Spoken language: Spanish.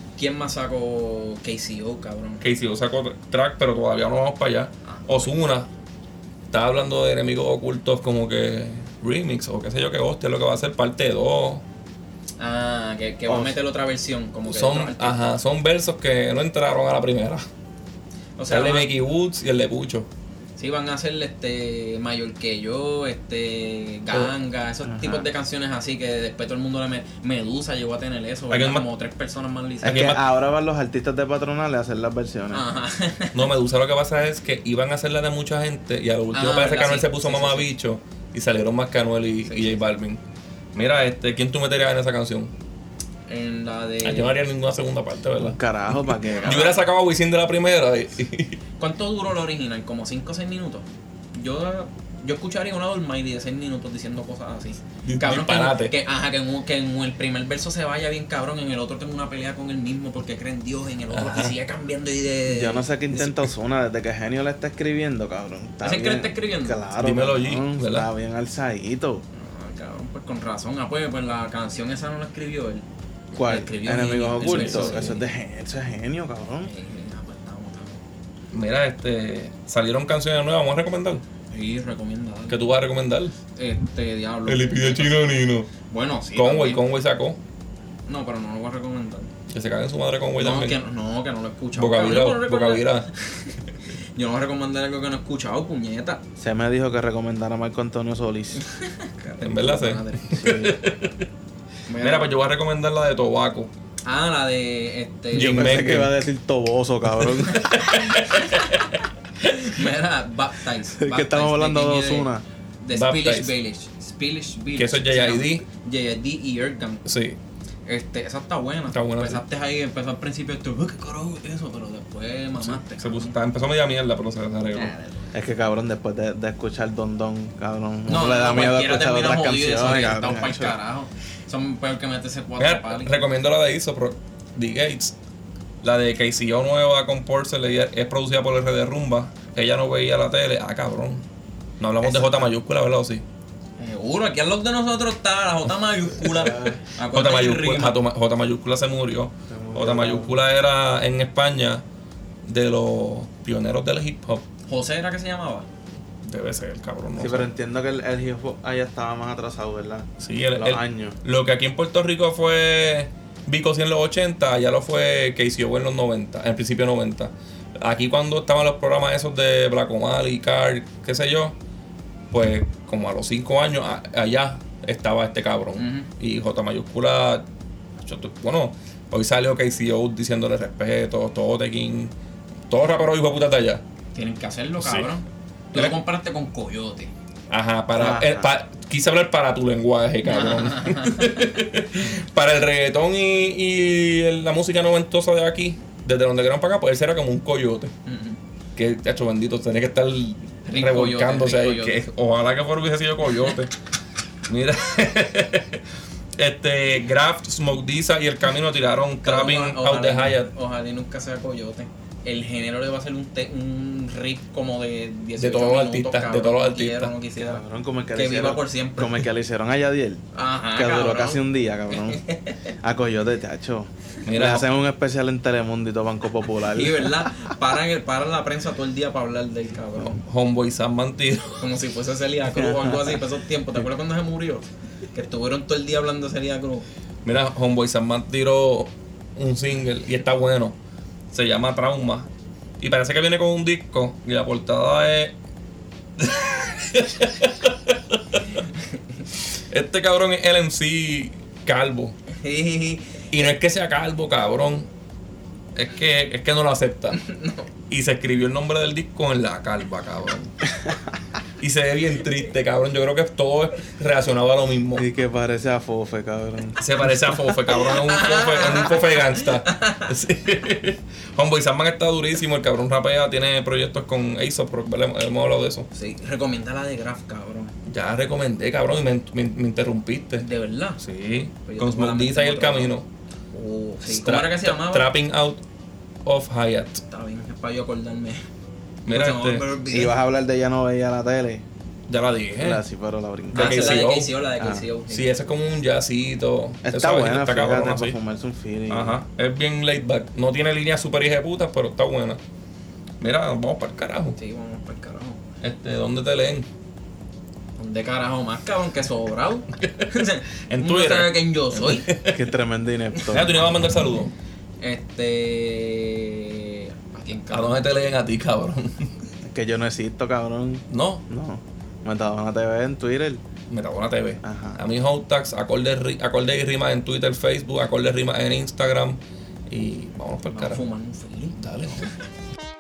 ¿Quién más sacó KCO, cabrón? Casey O sacó otro track, pero todavía no vamos para allá. Ah. Osuna está hablando de enemigos ocultos como que remix o qué sé yo qué hostia, lo que va a ser parte 2. Ah, que, que va a Os- meter otra versión. Como que otro Oh. Son, ah, artista. ajá, son versos que no entraron a la primera. o sea, O sea, el de van a- Mickey Woods y el de Pucho. sí, van a hacer este mayor que yo, este ganga, esos Ajá. tipos de canciones así que después todo el mundo le me- Medusa llegó a tener eso, Hay que ¿verdad? ma- como tres personas más Es lisas. Aquí que más- ahora van los artistas de patronales a hacer las versiones. Ajá. No, Medusa lo que pasa es que iban a hacer la de mucha gente y al último Ah, parece ¿verdad? que Anuel Sí, se puso sí, sí, mamabicho y salieron más que Anuel y, Sí, y sí. J Balvin. Mira, este, ¿quién tú meterías en esa canción? en la Ah, Yo no de. haría ninguna segunda parte, ¿verdad? Carajo, ¿para qué? Yo hubiera sacado a Wisin de la primera y, y- ¿Cuánto duró la original? ¿Como 5 o 6 minutos? Yo, yo escucharía una Almighty de 6 minutos diciendo cosas así. Di- que, disparate. que- ajá, que en, un- que en el primer verso se vaya bien cabrón, en el otro tengo una pelea con el mismo porque cree en Dios, en el otro que sigue cambiando y de. Yo no sé qué intenta Osuna desde que Genio la está escribiendo, cabrón. Está ¿Es el que bien- la está escribiendo? Claro. Dímelo, G, cabrón, ¿verdad? Está bien alzadito. Ah, cabrón, pues con razón. Ah, pues, pues la canción esa no la escribió él. ¿Cuál? La escribió Enemigos Genio, ocultos. eso Eso, sí. es de genio, eso es genio, cabrón. Eh, ah, pues, estamos, estamos. Mira, este, salieron canciones nuevas, vamos a recomendar. Sí, recomienda. ¿Qué tú vas a recomendar? Este, diablo. El EP de Chino Nino. Bueno, sí. Conway, también. Conway sacó. No, pero no lo voy a recomendar. Que se cague en su madre Conway No, que también. no, no, que no lo he escuchado. Bocavira, Cabrón, yo no recomendé- Bocavira. Yo no voy a recomendar algo que no he escuchado, puñeta. Se me dijo que recomendara a Marco Antonio Solís. En verdad, sí. Madre. Mira, pues yo voy a recomendar la de Tobaco. Ah, la de este. Jim Pensé Mencken. que iba a decir Toboso, cabrón. Mira, Baptize. que estamos hablando de Ozuna. De Baptized. Spillage Village. Spillage Village. Que eso es JID. JID y Ergan. Sí. Este, esa está buena. Está buena, Empezaste ahí, empezó al principio, esto, "Uy, qué carajo es eso, pero después mamaste. Se puso, está- empezó media mierda, pero se se arregló. Ah, es que, cabrón, después de, de escuchar Don Don, cabrón, No, no, le da miedo cualquiera escuchar termina otras jodido y canciones. desorientado cabrón, pa'l hecho. carajo. Son peor que meterse cuatro Mira, palos. recomiendo la de ISO, pero The Gates. La de KCO nueva con Porcel ella es producida por RD Rumba. Ella no veía la tele. Ah, cabrón. No hablamos de J mayúscula, ¿verdad? ¿O sí? Seguro, aquí al lado de nosotros está la J mayúscula. J Acuérdate que mayúscula, rima. J ma- J mayúscula se murió. Se murió. J mayúscula era en España de los pioneros del hip hop. José era que se llamaba. Debe ser, cabrón. no Sí, sé. pero entiendo que el, el hip hop allá estaba más atrasado, ¿verdad? Sí, el- Los el- años. Lo que aquí en Puerto Rico fue Vico sí en los 80, allá lo fue KCO en los 90, en el principio 90. Aquí cuando estaban los programas esos de Blacomal y Car, qué sé yo, pues como a los 5 años a- allá estaba este cabrón. Ujú. Y J mayúscula, yo te- bueno, hoy salió KCO diciéndole respeto, todo Tequín, todos raperos hijo de puta de allá. Tienen que hacerlo, Sí. cabrón. Tú Mira. lo comparaste con Coyote. Ajá, para, Ah, Ajá. eh, pa- quise hablar para tu lenguaje, cabrón. para el reggaetón y, y el- la música noventosa de aquí, desde donde quedaron para acá, pues él era como un coyote. Ujú. Que, hecho bendito, tenía que estar revolcándose ahí. coyote. que ojalá que fuera hubiese sido coyote. Mira. este, Graft, Smoke Dizza y El Camino tiraron Trapping Ojalá- Out the ojalá- Hyatt. Ojalá y nunca sea Coyote. El género le va a hacer un, te- un riff como de 18 De todos los minutos, artistas, de cabrón. todos los No quiero, artistas. no quisiera. Cabrón, como el que, Que le viva hicieron, por siempre. Como el que le hicieron a Yadiel. Ajá, que duró cabrón. casi un día, cabrón. A Coyote, tacho. Mira. Le hacen un especial en Telemundo y todo Banco Popular. Y verdad, paran, el, paran la prensa todo el día para hablar del cabrón. Homeboy Sam Mantillo. Como si fuese Celia Cruz o algo así, para esos tiempos. ¿Te acuerdas cuando se murió? Que estuvieron todo el día hablando de Celia Cruz. Mira, Homeboy Sandman tiró un single y está bueno. Se llama Trauma. Y parece que viene con un disco y la portada es... este cabrón es LMC calvo. Y no es que sea calvo, cabrón. Es que, es que no lo acepta. Y se escribió el nombre del disco en la calva, cabrón. Y se ve bien triste, cabrón. Yo creo que todo es relacionado a lo mismo. Y que parece a Fofe, cabrón. Se parece a Fofe, cabrón. Es un Fofe, es un fofe gangsta. Sí. Homeboy Sandman está durísimo. El cabrón rapea, tiene proyectos con ASOP, Rock. ¿verdad? Hemos hablado de eso. Sí, recomienda la de Graf, cabrón. Ya recomendé, cabrón, y me, me- me interrumpiste. De verdad. Sí. Pues yo Con tengo la Smoke mente Dizza y en el otro camino. lado. Oh, sí. ¿Cómo era que se Tra- llamaba? Trapping Out of Hyatt. Está bien, es para yo acordarme. Mira No se me va a este. volver a olvidar. Y vas a hablar de ella no veía la tele. Ya la dije. La- sí, pero la brinca. De Ah, sí, la de KCO. KCO, la de Ah. KCO. Sí, ese es como un jazzito. Está Esa buena, está fíjate, cabrona, para sí. fumarse un feeling. Ajá. Es bien laid back. No tiene líneas super hija de putas, pero está buena. Mira, vamos para el carajo. Sí, vamos para el carajo. Este, ¿dónde te leen? ¿Dónde carajo más, cabrón? Que sobrado. En Uno Twitter. sabe quién yo soy. Qué tremendo inepto. Mira, tú no vas a mandar saludos. Este. ¿A quién ¿A carajo? dónde te leen a ti, cabrón? que yo no existo, cabrón. No, No. Metadona TV en Twitter. Metadona TV. Ajá. A mí hashtags, acorde, ri- acorde y rimas en Twitter, Facebook, acorde y rimas en Instagram. Y vámonos para el Vamos a carajo. fumar un fili. Dale, vamos.